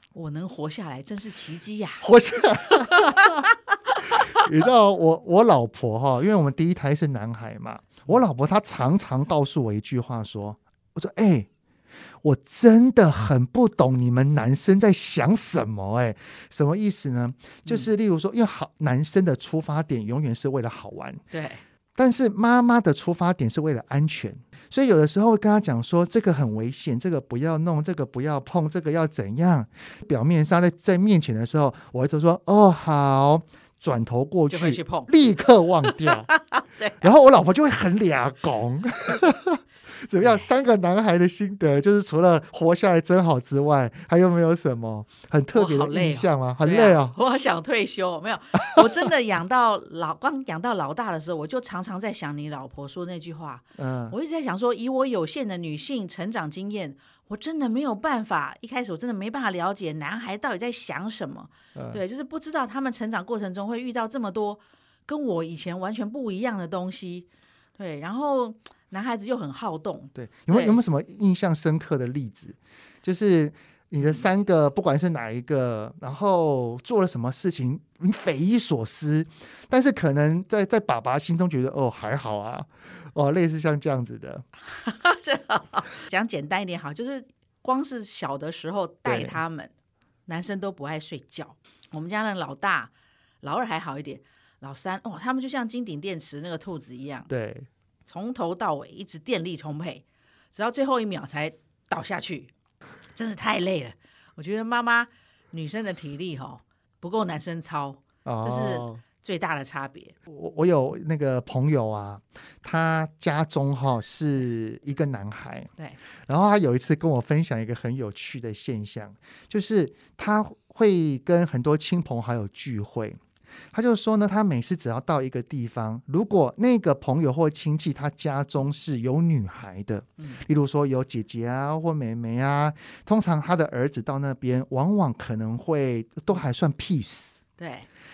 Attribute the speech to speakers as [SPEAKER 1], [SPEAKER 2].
[SPEAKER 1] 我能活下来真是奇迹呀、
[SPEAKER 2] 活下来。 你知道我我老婆哈，因为我们第一胎是男孩嘛，我老婆她常常告诉我一句话说，我说哎、我真的很不懂你们男生在想什么、哎，什么意思呢？就是例如说，因为好男生的出发点永远是为了好玩，
[SPEAKER 1] 对，
[SPEAKER 2] 但是妈妈的出发点是为了安全，所以有的时候会跟他讲说这个很危险，这个不要弄，这个不要碰，这个要怎样。表面上在在面前的时候，我儿子说哦好，转头过
[SPEAKER 1] 就
[SPEAKER 2] 去
[SPEAKER 1] 会去碰
[SPEAKER 2] 立刻忘掉。
[SPEAKER 1] 对啊
[SPEAKER 2] 然后我老婆就会很俩拱。 怎么样？三个男孩的心得就是除了活下来真好之外，还有没有什么很特别的
[SPEAKER 1] 我好累哦
[SPEAKER 2] 印象吗？很
[SPEAKER 1] 对
[SPEAKER 2] 累
[SPEAKER 1] 啊
[SPEAKER 2] 哦。
[SPEAKER 1] 我想退 休，没有，我真的养到老，光养到老大的时候，我就常常在想你老婆说那句话，
[SPEAKER 2] 嗯，
[SPEAKER 1] 我一直在想说，以我有限的女性成长经验，我真的没有办法，一开始我真的没办法了解男孩到底在想什么，
[SPEAKER 2] 嗯
[SPEAKER 1] 对，就是不知道他们成长过程中会遇到这么多跟我以前完全不一样的东西，对，然后男孩子又很好动，
[SPEAKER 2] 对，有没有有
[SPEAKER 1] 对
[SPEAKER 2] 没有什么印象深刻的例子？就是你的三个，不管是哪一个，然后做了什么事情，你匪夷所思，但是可能在在爸爸心中觉得哦还好啊，哦类似像这样子的，
[SPEAKER 1] 讲简单一点好，就是光是小的时候带
[SPEAKER 2] 对
[SPEAKER 1] 他们，男生都不爱睡觉。我们家的老大、老二还好一点，老三哦，他们就像金顶电池那个兔子一样，
[SPEAKER 2] 对，
[SPEAKER 1] 从头到尾一直电力充沛，直到最后一秒才倒下去，真是太累了。我觉得妈妈女生的体力哈、不够男生操，
[SPEAKER 2] 哦，
[SPEAKER 1] 是最大的差别。
[SPEAKER 2] 我我有那个朋友啊，他家中哈、是一个男孩，
[SPEAKER 1] 对，
[SPEAKER 2] 然后他有一次跟我分享一个很有趣的现象，就是他会跟很多亲朋好友聚会。他就说呢，他每次只要到一个地方，如果那个朋友或亲戚他家中是有女孩的，
[SPEAKER 1] 嗯
[SPEAKER 2] 例如说有姐姐啊或妹妹啊，通常他的儿子到那边，往往可能会都还算 peace。
[SPEAKER 1] 对，